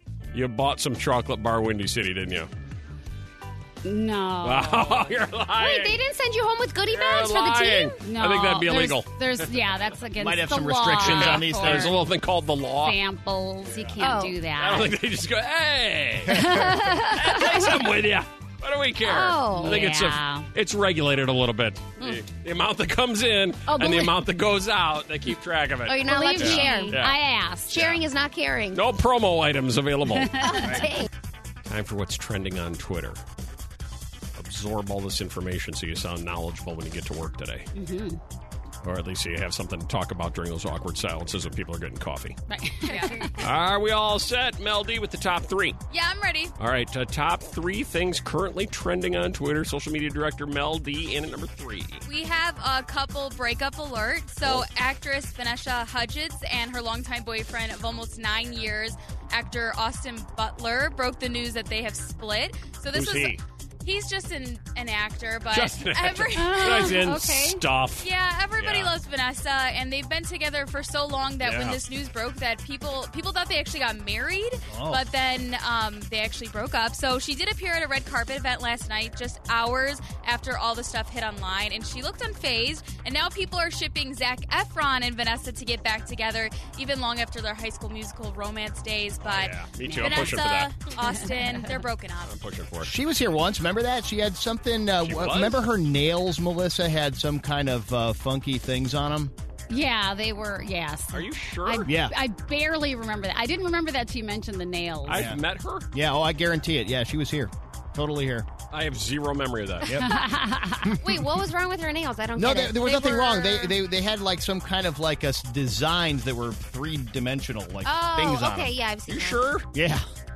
You bought some chocolate bar Windy City, didn't you? No. Oh, you're lying. Wait, they didn't send you home with goodie You're bags for the lying. team? No, I think that'd be there's- illegal. There's, yeah, that's against Might have the some law restrictions on these for things. There's a little thing called the law. Samples, you can't Oh. do I don't that. think they just go, hey, take some with you. What do we care? Oh. Hmm. I think it's Yeah. a, it's regulated a little bit. The, the amount that comes in Oh, and the believe- amount that goes out, they keep track of it. Oh, you're not allowed to Believe me, share. Yeah. I asked. Sharing is not caring. no promo items available. Oh, Dang. Time for what's trending on Twitter. Absorb all this information so you sound knowledgeable when you get to work today. Mm-hmm. Or at least you have something to talk about during those awkward silences when people are getting coffee. Right. Are we all set, Mel D, with the top three? yeah, I'm ready. All right, uh, top three things currently trending on Twitter. Social media director Mel D in at number three. We have a couple breakup alert. So, actress Vanessa Hudgens and her longtime boyfriend of almost nine years, actor Austin Butler, broke the news that they have split. So this Who's was he? he's just an, an actor, but Just an actor. every Guys in okay. stuff. Ah, yeah, everybody Yeah. loves Vanessa, and they've been together for so long that when Yeah. this news broke, that people people thought they actually got married, Oh. but then um, they actually broke up. So she did appear at a red carpet event last night, just hours after all the stuff hit online, and she looked unfazed. And now people are shipping Zach Efron and Vanessa to get back together, even long after their High School Musical romance days. But yeah. Me too. I'm pushing for Vanessa, Austin, they're broken up. I'm pushing for it. She was here once. Remember that? She had something. Uh, She w- was? Remember her nails, Melissa, had some kind of uh, funky things on them? Yeah, they were, yes. Are you sure? I, I've, Yeah. I barely remember that. I didn't remember that till you mentioned the nails. met her. Yeah, oh, I guarantee it. Yeah, she was here. Totally here. I have zero memory of that. Wait, what was wrong with her nails? I don't No, get there, it. there was They nothing wrong. They, were- they they had like some kind of like us designs that were three dimensional, like Oh, things on. okay, 'em. yeah, I've seen You that. sure? Yeah.